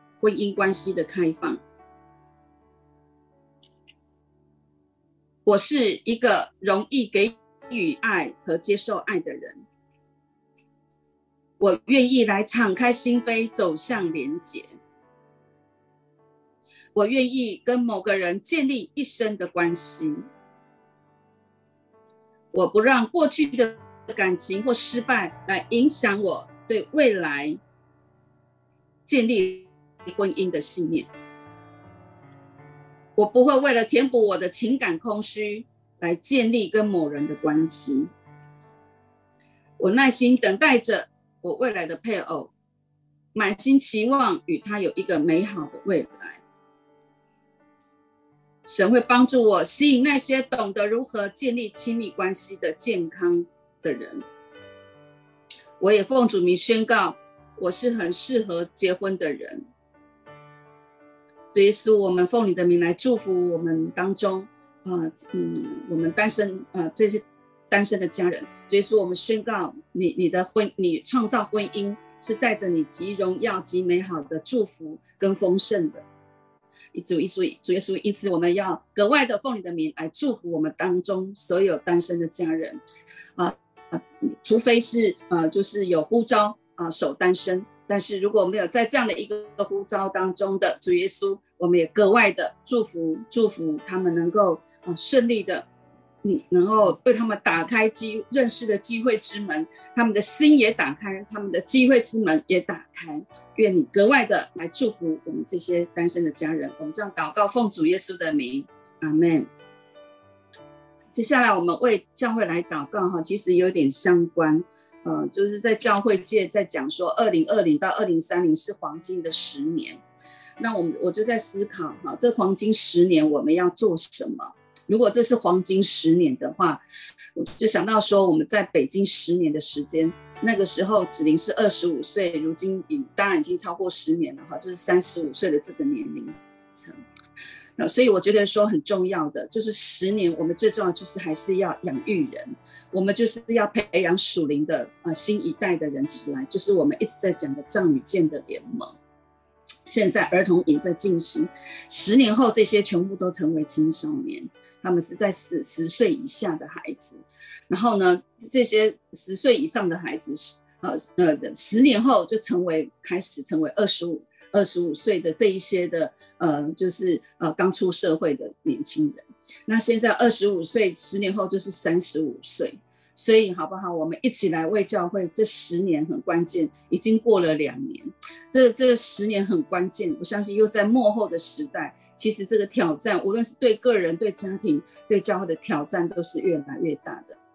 婚姻关系的开放。我是一个容易给予爱和接受爱的人，我愿意来敞开心扉，走向连结。我愿意跟某个人建立一生的关系。我不让过去的感情或失败来影响我对未来建立婚姻的信念。我不会为了填补我的情感空虚来建立跟某人的关系。我耐心等待着我未来的配偶，满心期望与他有一个美好的未来。神会帮助我吸引那些懂得如何建立亲密关系的健康的人。我也奉主名宣告，我是很适合结婚的人。耶稣，我们奉你的名来祝福我们当中，啊、嗯，我们单身，啊、这些单身的家人。耶稣，我们宣告你，你的婚，你创造婚姻是带着你极荣耀、极美好的祝福跟丰盛的。主耶稣，主耶稣，因此我们要格外的奉你的名来祝福我们当中所有单身的家人，啊、呃，除非是呃，就是有呼召啊、呃，守单身。但是如果没有在这样的一个呼召当中的主耶稣，我们也格外的祝福祝福他们能够啊顺利的，嗯，然后为他们打开机认识的机会之门，他们的心也打开，他们的机会之门也打开。愿你格外的来祝福我们这些单身的家人。我们这样祷告，奉主耶稣的名，阿门。接下来我们为教会来祷告哈，其实有点相关。呃，就是在教会界在讲说，二零二零到二零三零是黄金的十年。那我们我就在思考哈，这黄金十年我们要做什么？如果这是黄金十年的话，我就想到说，我们在北京十年的时间，那个时候子玲是二十五岁，如今已当然已经超过十年了哈，就是三十五岁的这个年龄层。那所以我觉得说很重要的就是十年，我们最重要就是还是要养育人，我们就是要培养属灵的呃新一代的人起来，就是我们一直在讲的藏与剑的联盟。现在儿童也在进行，十年后这些全部都成为青少年，他们是在十十岁以下的孩子，然后呢，这些十岁以上的孩子是呃呃十年后就成为开始成为二十五。二十五岁的这一些的，呃，就是呃刚出社会的年轻人。那现在二十五岁，十年后就是三十五岁。所以好不好？我们一起来为教会，这十年很关键。已经过了两年，这这十年很关键。我相信又在幕后的时代，其实这个挑战，无论是对个人、对家庭、对教会的挑战，都是越来越大的。